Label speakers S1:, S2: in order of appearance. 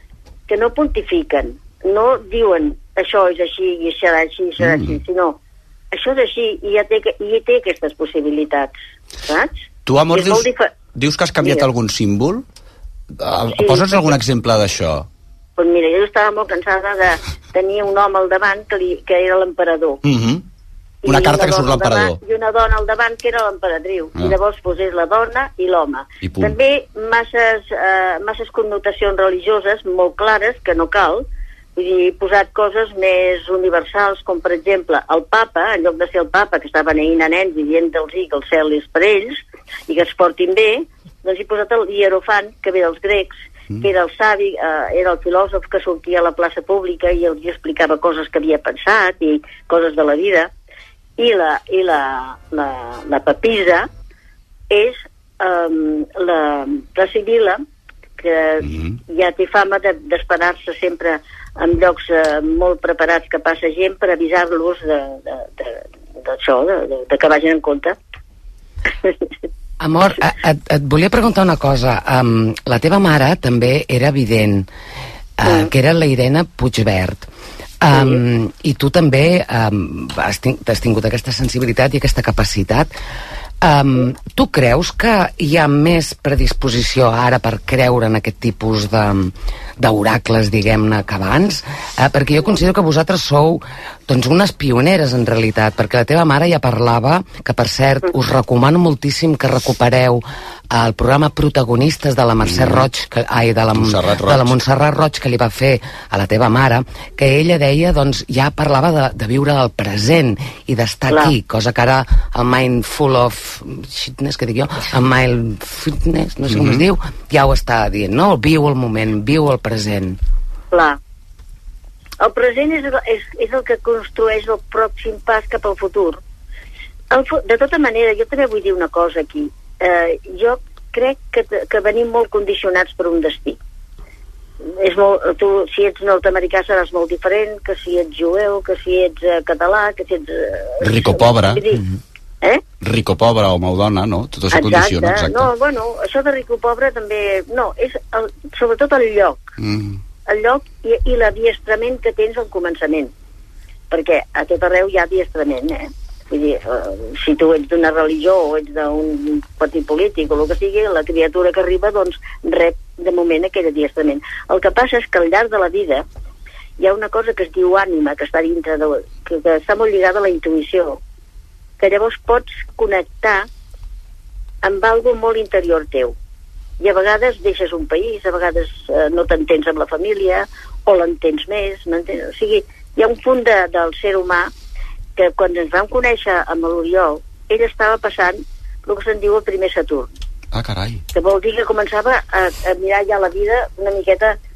S1: que no pontifiquen, no diuen això és així i serà així i serà
S2: Mm.
S1: així, sinó això és així i ja té, que- i ja té aquestes possibilitats, saps?
S2: Tu, amor,
S1: molt
S2: dius, dius que has canviat
S1: Digues.
S2: algun símbol? Uh,
S1: Sí,
S2: Posa'ns
S1: perquè-
S2: algun exemple d'això.
S1: Pues mira, jo estava molt cansada de tenir un home al davant que, li, que era l'emperador.
S2: -huh.
S1: I
S2: Una carta que
S1: dona
S2: surt l'emperador.
S1: I una dona al davant que era l'emperatriu.
S2: Ah.
S1: I llavors posés la dona i l'home.
S2: I.
S1: També masses, eh, masses connotacions religioses molt clares, que no cal. Vull dir, he posat coses més universals, com per exemple el papa, en lloc de ser el papa que estava neint a nens i dient-los que el cel és per ells i que es portin bé, doncs he posat el hierofant, que ve dels grecs, que era el savi, eh, era el filòsof que sortia a la plaça pública i els explicava coses que havia pensat i coses de la vida. I la, i la, la, la papisa és um, la, la Sibila, que ja té fama de- d'esperar-se sempre en llocs eh, molt preparats que passa gent per avisar-los d'això, de, de, de, de, de que vagin en compte.
S3: Amor, et, et volia preguntar una cosa. Um, la teva mare també era evident, uh, que era la Irene Puigvert. Um, I tu també um, has tingut aquesta sensibilitat i aquesta capacitat. Um, tu creus que hi ha més predisposició ara per creure en aquest tipus d'oracles, diguem-ne, que abans? Uh, perquè jo considero que vosaltres sou Doncs unes pioneres, en realitat, perquè la teva mare ja parlava, que per cert, us recomano moltíssim que recupereu el programa Protagonistes de la Mercè Roig, que, ai, de la,
S2: Montserrat Roig.
S3: de la Montserrat Roig que li va fer a la teva mare, que ella deia, doncs, ja parlava de, de viure el present i d'estar aquí, cosa que ara el Mindful of Shitness, que dic jo, el Mindfulness, no sé com es diu, ja ho està dient, no? Viu el moment, viu el present.
S1: Clar. El present és, és, és el que construeix el pròxim pas cap al futur. El, de tota manera, jo també vull dir una cosa aquí. Eh, jo crec que, que venim molt condicionats per un destí. És molt, tu, si ets nord-americà seràs molt diferent que si ets jueu, que si ets eh, català, que si ets... Eh,
S2: Rico pobre.
S1: dir, Eh?
S2: Rico pobre o mau dona, no? Tot això condiciona, exacte.
S1: No, bueno, això de rico pobre també... No, és el, sobretot el lloc
S2: Mm.
S1: El lloc i, i l'adiestrament que tens al començament. Perquè a tot arreu hi ha adiestrament, eh? Vull dir, eh, si tu ets d'una religió o ets d'un partit polític o el que sigui, la criatura que arriba, doncs, rep de moment aquell adiestrament. El que passa és que al llarg de la vida hi ha una cosa que es diu ànima, que està dintre de... que, que està molt lligada a la intuïció, que llavors pots connectar amb algo molt interior teu i a vegades deixes un país, a vegades eh, no t'entens amb la família o l'entens més? O sigui, hi ha un punt de, del ser humà que quan ens vam conèixer amb l'Oriol, ell estava passant el que se'n diu el primer Saturn,
S2: Ah, carai.
S1: que vol dir que començava a, a mirar ja la vida una miqueta